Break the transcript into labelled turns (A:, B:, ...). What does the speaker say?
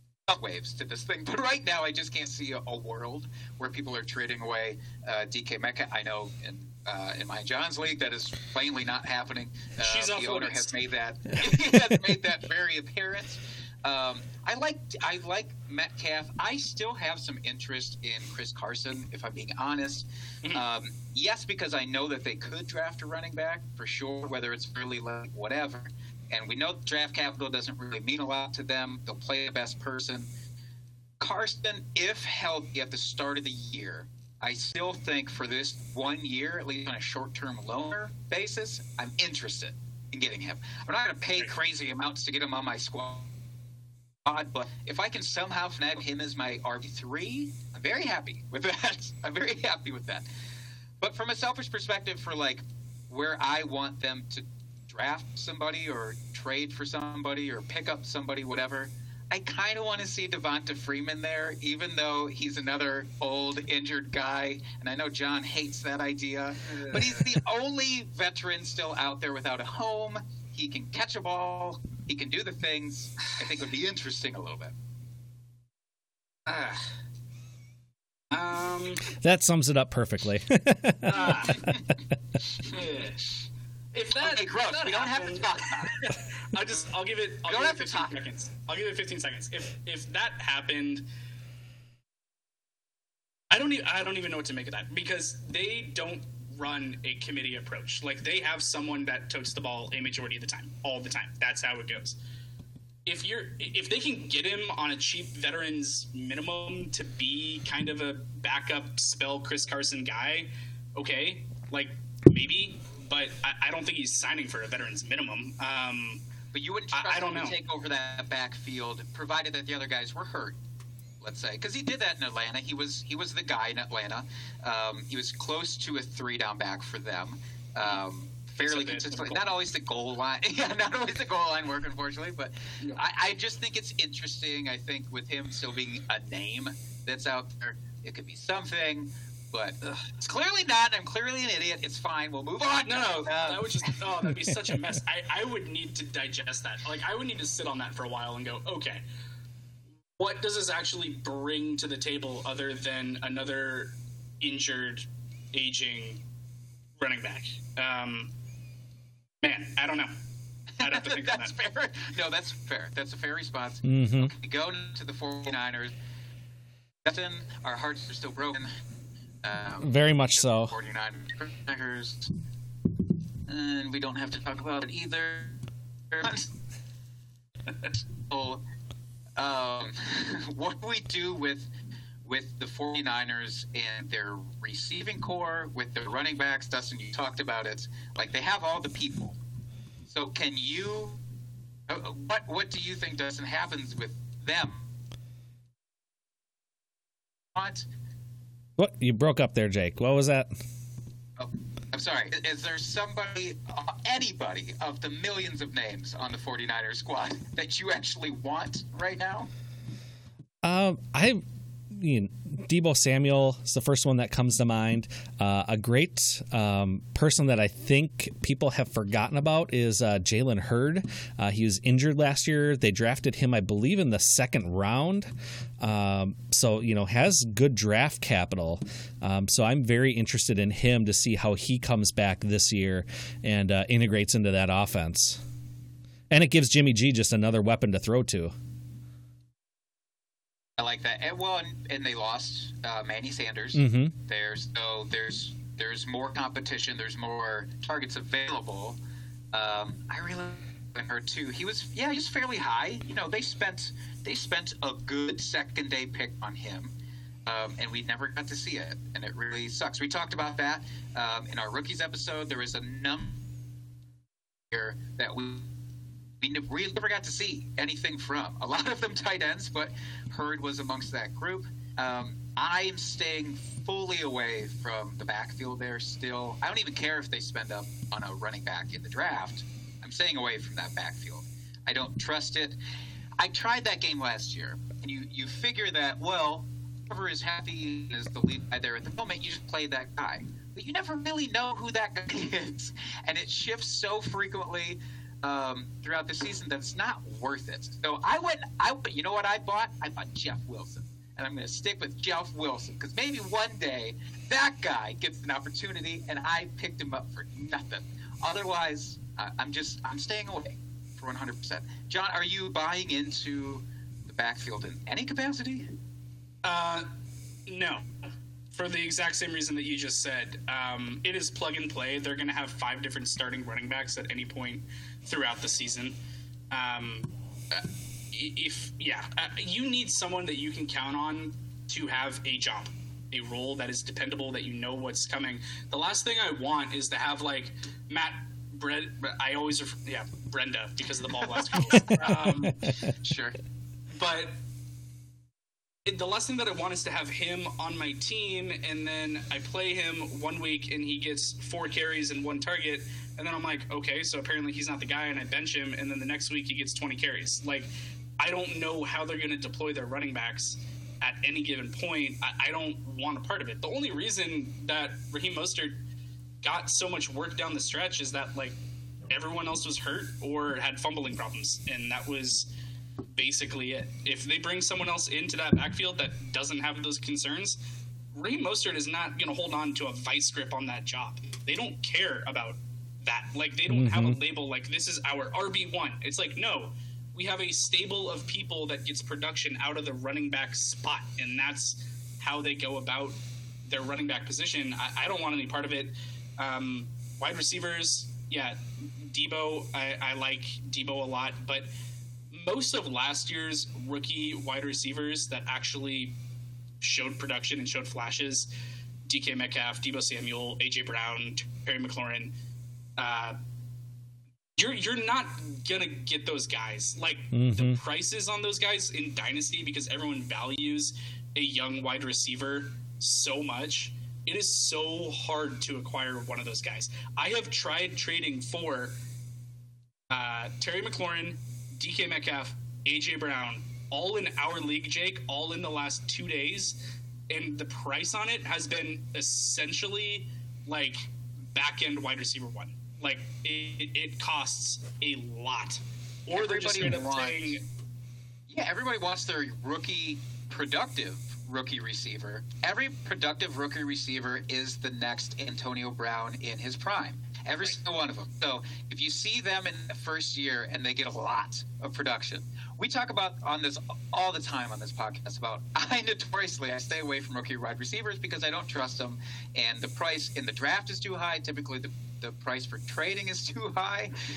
A: waves to this thing, but right now I just can't see a, a world where people are trading away uh, DK Mecca. I know in uh, in my John's league that is plainly not happening. Uh,
B: She's
A: the owner
B: limits.
A: has made that he has made that very apparent. Um, I like I like Metcalf. I still have some interest in Chris Carson, if I'm being honest.
B: Mm-hmm.
A: Um, yes, because I know that they could draft a running back for sure, whether it's early, late, whatever. And we know draft capital doesn't really mean a lot to them. They'll play the best person. Carson, if healthy at the start of the year, I still think for this one year, at least on a short-term loaner basis, I'm interested in getting him. I'm not going to pay crazy amounts to get him on my squad, but if I can somehow snag him as my RB3, I'm very happy with that. I'm very happy with that. But from a selfish perspective, for like where I want them to draft somebody or trade for somebody or pick up somebody, whatever. I kind of want to see Devonta Freeman there, even though he's another old injured guy, and I know John hates that idea. But he's the only veteran still out there without a home. He can catch a ball. He can do the things. I think would be interesting a little bit.
B: Ah. Um.
C: That sums it up perfectly.
B: ah. if that,
A: Okay, gross.
B: if that
A: We don't have to talk about it.
B: I'll just I'll give it I'll
A: don't
B: give
A: have
B: it
A: to
B: 15
A: talk.
B: seconds. I'll give it 15 seconds. If if that happened I don't even I don't even know what to make of that because they don't run a committee approach. Like they have someone that totes the ball a majority of the time, all the time. That's how it goes. If you're if they can get him on a cheap veterans minimum to be kind of a backup spell Chris Carson guy, okay, like maybe, but I, I don't think he's signing for a veterans minimum. Um,
A: But you wouldn't
B: I-
A: trust
B: I don't
A: him
B: know.
A: to take over that backfield, provided that the other guys were hurt. Let's say, because he did that in Atlanta. He was he was the guy in Atlanta. Um, he was close to a three down back for them. Um, fairly
B: Except that it's
A: consistently. Not always the goal line. Yeah, not always the goal line work, unfortunately. But
B: Yeah.
A: I, I just think it's interesting. I think with him still being a name that's out there, it could be something. But ugh, it's clearly not. I'm clearly an idiot. It's fine. We'll move on.
B: No, no,
A: Um,
B: that would just oh, that'd be such a mess. I, I would need to digest that. Like I would need to sit on that for a while and go, okay, what does this actually bring to the table other than another injured, aging running back? Um, man, I don't know. I'd have to think
A: that's
B: that.
A: fair. No, that's fair. That's a fair response.
C: hmm
A: We go to the 49ers. Justin, our hearts are still broken. Um,
C: Very much so.
A: 49ers. And we don't have to talk about it either. so, um, what do we do with with the 49ers and their receiving corps, with their running backs? Dustin, you talked about it. Like, they have all the people. So, can you. uh, uh, What, what do you think, Dustin, happens with them? What?
C: What you broke up there, Jake? What was that?
A: I'm sorry. Is, is there somebody, uh, anybody of the millions of names on the 49ers squad that you actually want right now?
C: Um, I, you know, Deebo Samuel is the first one that comes to mind. Uh, a great um, person that I think people have forgotten about is uh, Jalen Hurd. Uh, he was injured last year. They drafted him, I believe, in the second round. Um, so you know has good draft capital. Um, so I'm very interested in him to see how he comes back this year and uh, integrates into that offense. And it gives Jimmy G just another weapon to throw to.
A: I like that. And, well, and, and they lost uh, Manny Sanders.
C: Mm-hmm.
A: There's so there's there's more competition. There's more targets available. Um, I really like Hurd too. He was yeah, he was fairly high. You know, they spent they spent a good second day pick on him. Um, and we never got to see it, and it really sucks. We talked about that um, in our rookies episode. There was a number here that we we never, never got to see anything from. A lot of them tight ends, but Hurd was amongst that group. Um, I'm staying fully away from the backfield there still. I don't even care if they spend up on a running back in the draft. I'm staying away from that backfield. I don't trust it. I tried that game last year, and you, you figure that, well, whoever is happy is the lead guy there at the moment, you just play that guy. But you never really know who that guy is. And it shifts so frequently um, throughout the season that's not worth it. So I went, I you know what I bought? I bought Jeff Wilson. And I'm going to stick with Jeff Wilson because maybe one day that guy gets an opportunity and I picked him up for nothing. Otherwise, I'm just, I'm staying away. for 100%. John, are you buying into the backfield in any capacity?
B: Uh, no. For the exact same reason that you just said, um, it is plug and play. They're going to have five different starting running backs at any point throughout the season. Um, uh, if yeah, uh, you need someone that you can count on to have a job, a role that is dependable, that you know what's coming. The last thing I want is to have like Matt. Brett, I always refer, yeah Breida because of the ball last um,
A: Sure.
B: but it- the last thing that I want is to have him on my team, and then I play him one week and he gets four carries and one target, and then I'm like, okay, so apparently he's not the guy, and I bench him, and then the next week he gets 20 carries. Like, I don't know how they're going to deploy their running backs at any given point. I, I don't want a part of it. The only reason that Raheem Mostert got so much work down the stretch is that like everyone else was hurt or had fumbling problems, and that was basically it. If they bring someone else into that backfield that doesn't have those concerns, Raheem Mostert is not going to hold on to a vice grip on that job. They don't care about that. Like they don't have a label like this is our RB one. It's like no, we have a stable of people that gets production out of the running back spot, and that's how they go about their running back position. I, I don't want any part of it. Um, wide receivers, yeah, Deebo, I, I like Deebo a lot, but most of last year's rookie wide receivers that actually showed production and showed flashes, DK Metcalf, Deebo Samuel, AJ Brown, Terry McLaurin, uh, you're you're not gonna get those guys. Like the prices on those guys in Dynasty because everyone values a young wide receiver so much. It is so hard to acquire one of those guys. I have tried trading for uh, Terry McLaurin, DK Metcalf, AJ Brown, all in our league, Jake, all in the last two days, and the price on it has been essentially like back end wide receiver one. Like it, it costs a lot, or they're just
A: Everybody wants-
B: saying,
A: Yeah, everybody wants their rookie productive rookie receiver. Every productive rookie receiver is the next Antonio Brown in his prime. Every single one of them. So if you see them in the first year and they get a lot of production, we talk about on this all the time on this podcast about I notoriously I stay away from rookie wide receivers because I don't trust them, and the price in the draft is too high. Typically, the the price for trading is too high,